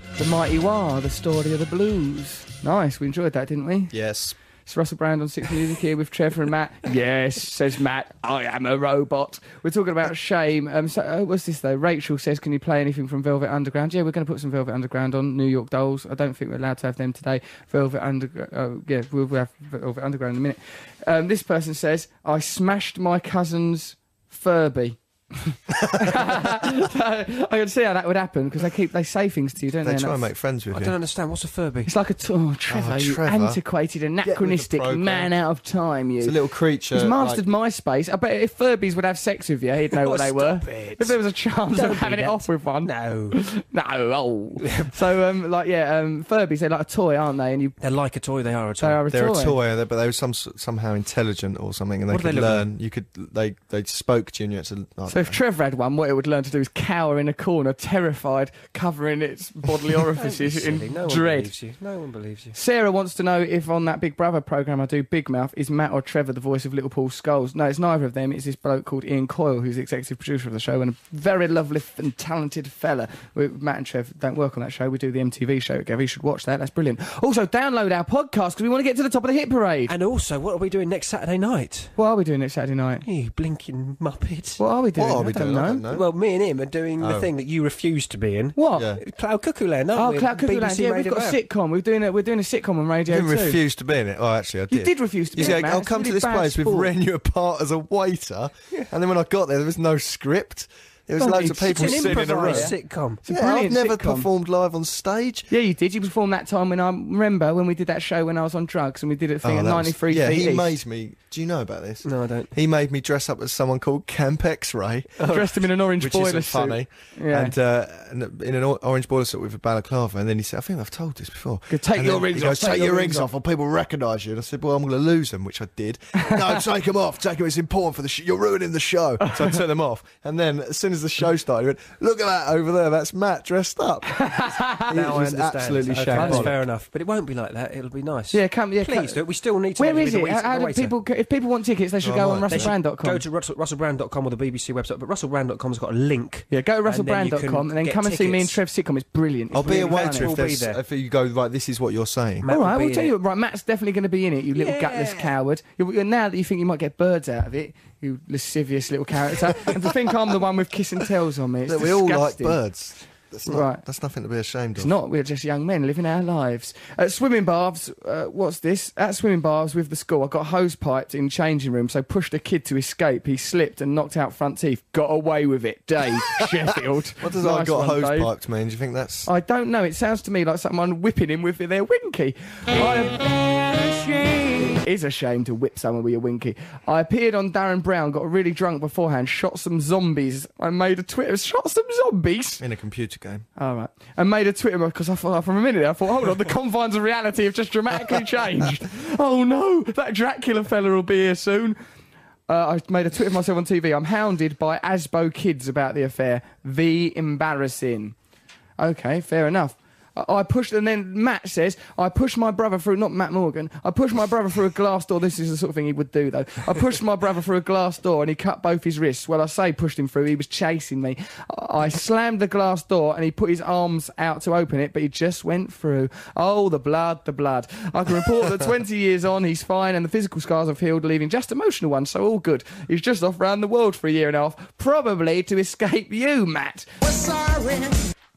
The Mighty War, the story of the blues. Nice, we enjoyed that, didn't we? Yes. It's Russell Brand on Six Music here with Trevor and Matt. Yes, says Matt, I am a robot. We're talking about shame. Um, so uh, what's this though? Rachel says, can you play anything from Velvet Underground? Yeah, we're going to put some Velvet Underground on. New York Dolls. I don't think we're allowed to have them today. Velvet Underground. Oh, yeah, we'll, we'll have Velvet Underground in a minute. Um, this person says, I smashed my cousin's Furby. I can see how that would happen because they keep they say things to you, don't they? They And try and that's- make friends with I you. don't understand. What's a Furby? it's like a t- oh, Trevor, you Trevor. antiquated, anachronistic program. man out of time. You. It's a little creature. He's mastered like- MySpace. I bet if Furbies would have sex with you, he'd know Oh, what they were. stop it. If there was a chance Don't of do having it that. off with one. No, No. Oh. so, um, like, yeah, um, Furbies, they're like a toy, aren't they? And you, they're like a toy. They are a toy. they are a they're toy. a toy, they- but they were some somehow intelligent or something, and they What do they could look like? learn. You could they they spoke to you. And you had to, I So don't if know. Trevor had one, what it would learn to do is cower in a corner, terrified, covering its bodily orifices Silly, in no one dread. believes you. No one believes you. Sarah wants to know if on that Big Brother program I do Big Mouth, is Matt or Trevor the voice of Little Paul Skulls? No, it's neither of them. It's this bloke called Ian Coyle, who's the executive producer of the show and a very lovely f- and talented fella. We, Matt and Trev don't work on that show. We do the MTV show together. You should watch that. That's brilliant. Also, download our podcast because we want to get to the top of the hit parade. And also, what are we doing next Saturday night? what are we doing next Saturday night? You blinking muppet. What are we doing? what are we I don't doing? know. I don't know. Well, me and him are doing the Oh. thing that you refused to be in. What? Yeah. Cloud Cuckoo Land, aren't Oh, we? Cloud Cuckoo BBC Land. Yeah, we've Radio got a One. sitcom. We're doing a, we're doing a sitcom on radio. you didn't too. refuse to be in it. Oh, actually, I did. You did refuse to be You in said, it, man. I'll It's come really to this bad place. We've sport." rent you apart as a waiter, and then when I got there, there was no script. There was Don't loads need- of people it's an sitting in a row. improviser. improvised sitcom. a Yeah, I've brilliant never sitcom. performed live on stage. Yeah, you did. You performed that time when I remember when we did that show when I was on drugs and we did a thing Oh, at E. that was- 93 yeah, he East, made me. Do you know about this? No, I don't. He made me dress up as someone called Camp X-Ray, Oh. dressed him in an orange which boiler isn't suit. funny. Yeah. And, uh, and in an o- orange boiler suit with a balaclava. And then he said, "I think I've told this before." Go, "Take And your then rings he goes, off, Take, your rings off, or people recognise you." And I said, "Well, I'm going to lose them," which I did. no, take them off. Take them. It's important for the. Sh- you're ruining the show. So I took them off. And then as soon as the show started, he went, "Look at that over there. That's Matt dressed up." He Now I was understand. absolutely Okay, shambolic. That's fair enough. But it won't be like that. It'll be nice. Yeah, come. Yeah, Please do come. it. We still need to Where make is it it? with the wait- How the do waiter. people? go- If people want tickets, they should Oh, go I on might. They should russellbrand.com. Go to Russell, russellbrand.com or the BBC website, but russellbrand.com's got a link. yeah, go to and then you can russellbrand.com and then get come and see me and tickets. Trev's sitcom. It's brilliant. It's I'll be a really waiter funny. We'll if, be there's, there. if you go right. This is what you're saying. Matt All right, will we'll be tell in you. it. Right, Matt's definitely going to be in it. You little Yeah. gutless coward. You're, you're- now that you think you might get birds out of it, you lascivious little character. and to think I'm the one with kiss and tells on me. It's Look, we all like disgusting. birds. That's not, Right. That's nothing to be ashamed It's of. not. We're just young men living our lives. At swimming baths, uh, what's this? At swimming baths with the school, I got hose piped in changing room, so pushed a kid to escape. He slipped and knocked out front teeth. Got away with it, Dave Sheffield. What does I Nice got one, hose Dave. piped mean? Do you think that's? I don't know. It sounds to me like someone whipping him with their winky. I it is a shame to whip someone with your winky. I appeared on Darren Brown, got really drunk beforehand, shot some zombies. I made a Twitter. Shot some zombies. in a computer game. All right. And made a Twitter because I thought, for a minute, I thought, hold on, the confines of reality have just dramatically changed. oh no, that Dracula fella will be here soon. Uh, I made a Twitter of myself on TV. I'm hounded by Asbo kids about the affair. The embarrassing. Okay, fair enough. I- I pushed, and then Matt says, I pushed my brother through, not Matt Morgan, I pushed my brother through a glass door. This is the sort of thing he would do, though. I pushed my brother through a glass door and he cut both his wrists. Well, I say pushed him through, he was chasing me. I I slammed the glass door and he put his arms out to open it, but he just went through. Oh, the blood, the blood. I can report that 20 years on, he's fine and the physical scars have healed, leaving just emotional ones, so all good. He's just off round the world for a year and a half, probably to escape you, Matt. Right,